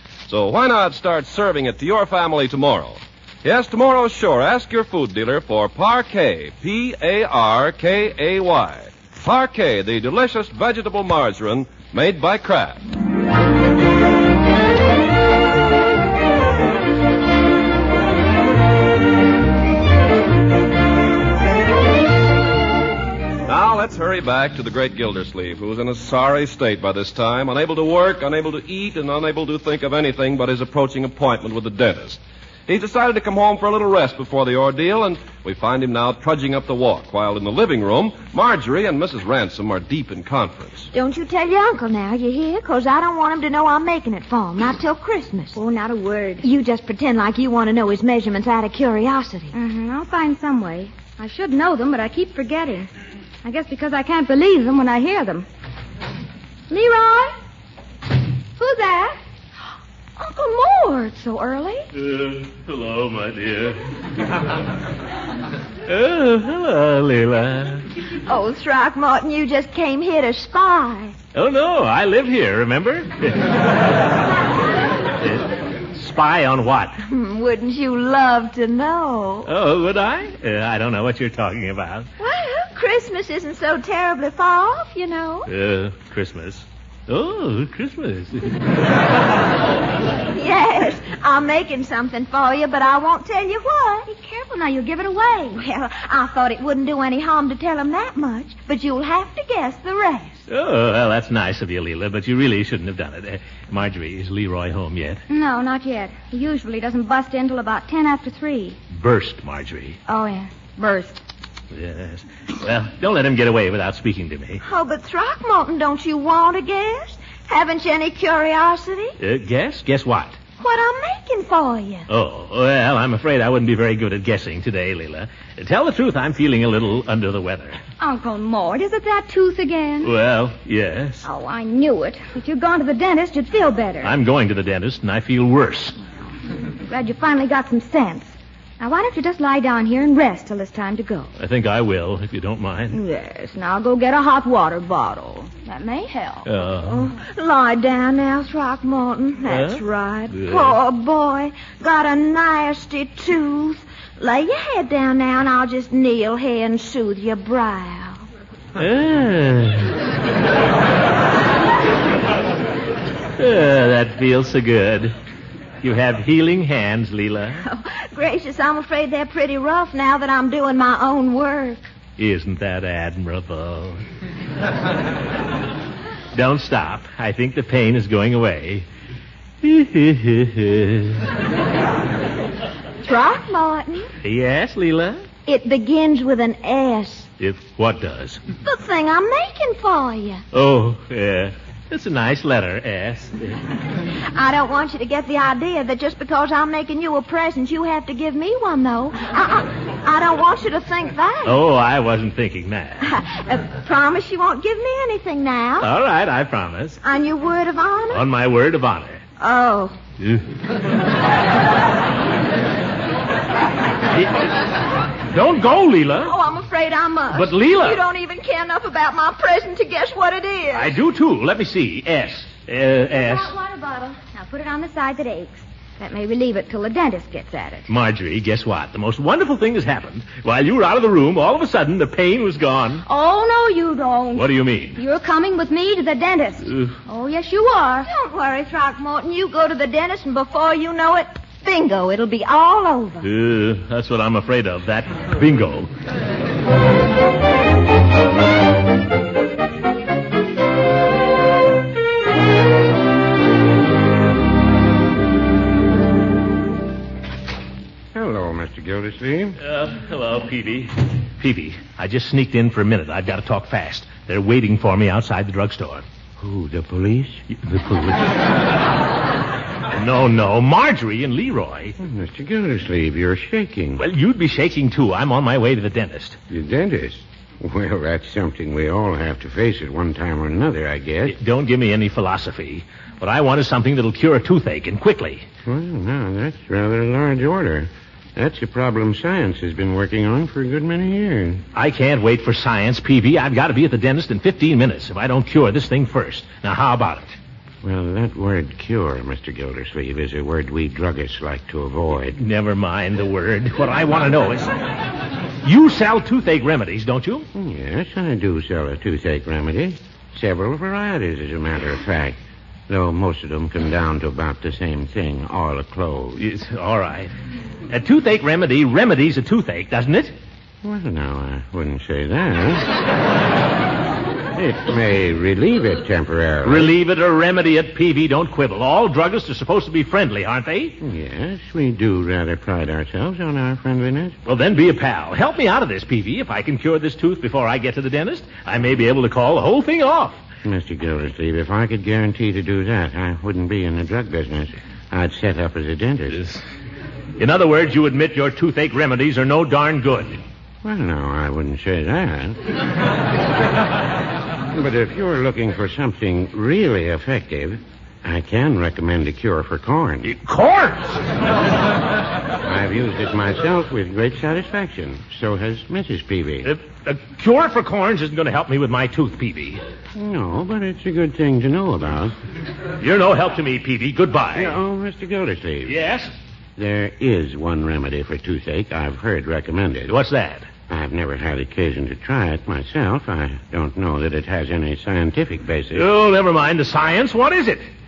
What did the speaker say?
So why not start serving it to your family tomorrow? Yes, tomorrow, sure. Ask your food dealer for Parquet, P A R K A Y. Parquet, the delicious vegetable margarine made by Kraft. Now let's hurry back to the great Gildersleeve, who's in a sorry state by this time, unable to work, unable to eat, and unable to think of anything but his approaching appointment with the dentist. He's decided to come home for a little rest before the ordeal, and we find him now trudging up the walk, while in the living room, Marjorie and Mrs. Ransom are deep in conference. Don't you tell your uncle now, you hear? 'Cause I don't want him to know I'm making it for him, not till Christmas. Oh, not a word. You just pretend like you want to know his measurements out of curiosity. Uh-huh. I'll find some way. I should know them, but I keep forgetting. I guess because I can't believe them when I hear them. Leroy? Who's that? Uncle Moore, it's so early. Uh, hello, my dear. oh, hello, Leela. Oh, Throckmorton, you just came here to spy. Oh, no, I live here, remember? Spy on what? Hmm, Wouldn't you love to know? Oh, would I? Uh, I don't know what you're talking about. Well, Christmas isn't so terribly far off, you know. Uh, Christmas. Oh, Christmas. Yes, I'm making something for you, but I won't tell you what. Be careful now, you'll give it away. Well, I thought it wouldn't do any harm to tell him that much, but you'll have to guess the rest. oh, well, that's nice of you, Leela, but you really shouldn't have done it. Uh, Marjorie, is Leroy home yet? No, not yet. He usually doesn't bust in till about ten after three. Burst, Marjorie. Oh, yeah. Burst. Yes. Well, don't let him get away without speaking to me. Oh, but Throckmorton, don't you want to guess? Haven't you any curiosity? Uh, guess? Guess what? What I'm making for you. Oh, well, I'm afraid I wouldn't be very good at guessing today, Leela. To tell the truth, I'm feeling a little under the weather. Uncle Mort, is it that tooth again? Well, yes. Oh, I knew it. If you'd gone to the dentist, you'd feel better. I'm going to the dentist, and I feel worse. Glad you finally got some sense. Now, why don't you just lie down here and rest till it's time to go? I think I will, if you don't mind. Yes, now go get a hot water bottle. That may help. Uh, Lie down now, Throckmorton. That's Huh? right. Yeah. Poor boy. Got a nasty tooth. Lay your head down now, and I'll just kneel here and soothe your brow. Ah. Ah, that feels so good. You have healing hands, Leela. Oh, gracious, I'm afraid they're pretty rough now that I'm doing my own work. Isn't that admirable? Don't stop. I think the pain is going away. yes, Throckmorton, Leela? it begins with an S. If what does? The thing I'm making for you. Oh, yeah. It's a nice letter, eh? S. I don't want you to get the idea that just because I'm making you a present, you have to give me one, though. I, I, I don't want you to think that. Oh, I wasn't thinking that. Uh, promise you won't give me anything now. All right, I promise. On your word of honor? On my word of honor. Oh. Don't go, Leela. Oh, I'm afraid I must. But, Leela- You don't even care enough about my present to guess what it is. I do too. Let me see. S. Uh, Hot S. water bottle. Now put it on the side that aches. That may relieve it till the dentist gets at it. Marjorie, guess what? The most wonderful thing has happened. While you were out of the room, all of a sudden the pain was gone. Oh, no, you don't. What do you mean? You're coming with me to the dentist. Uh, Oh, yes, you are. Don't worry, Throckmorton. You go to the dentist, and before you know it, bingo, it'll be all over. uh, that's what I'm afraid of. That bingo. Now, you see? Uh, hello, Peavy. Peavy, I just sneaked in for a minute. I've got to talk fast. They're waiting for me outside the drugstore. Who, the police? The police. No, no, Marjorie and Leroy. Mr. Oh, Gildersleeve, you're shaking. Well, you'd be shaking too. I'm on my way to the dentist. The dentist? Well, that's something we all have to face at one time or another, I guess. Don't give me any philosophy. What I want is something that'll cure a toothache and quickly. Well, now, that's rather a large order. That's a problem science has been working on for a good many years. I can't wait for science, PV. I've got to be at the dentist in 15 minutes if I don't cure this thing first. Now, how about it? Well, that word cure, Mr. Gildersleeve, is a word we druggists like to avoid. Never mind the word. What I want to know is. You sell toothache remedies, don't you? Yes, I do sell a toothache remedy. Several varieties, as a matter of fact. Though most of them come down to about the same thing, all a close. Yes, all right. A toothache remedy remedies a toothache, doesn't it? Well, now, I wouldn't say that. it may relieve it temporarily. Relieve it or remedy it, PV. Don't quibble. All druggists are supposed to be friendly, aren't they? Yes, we do rather pride ourselves on our friendliness. Well, then be a pal. Help me out of this, PV. If I can cure this tooth before I get to the dentist, I may be able to call the whole thing off. Mr. Gildersleeve, if I could guarantee to do that, I wouldn't be in the drug business. I'd set up as a dentist. In other words, you admit your toothache remedies are no darn good. Well, no, I wouldn't say that. but if you're looking for something really effective, I can recommend a cure for corn. Corns! I've used it myself with great satisfaction. So has Mrs. Peavy. A, a Uh, cure for corns isn't going to help me with my tooth, PV. No, but it's a good thing to know about. You're no help to me, PV. Goodbye. Oh, Mr. Gildersleeve. Yes? There is one remedy for toothache I've heard recommended. What's that? I've never had occasion to try it myself. I don't know that it has any scientific basis. Oh, never mind the science. What is it?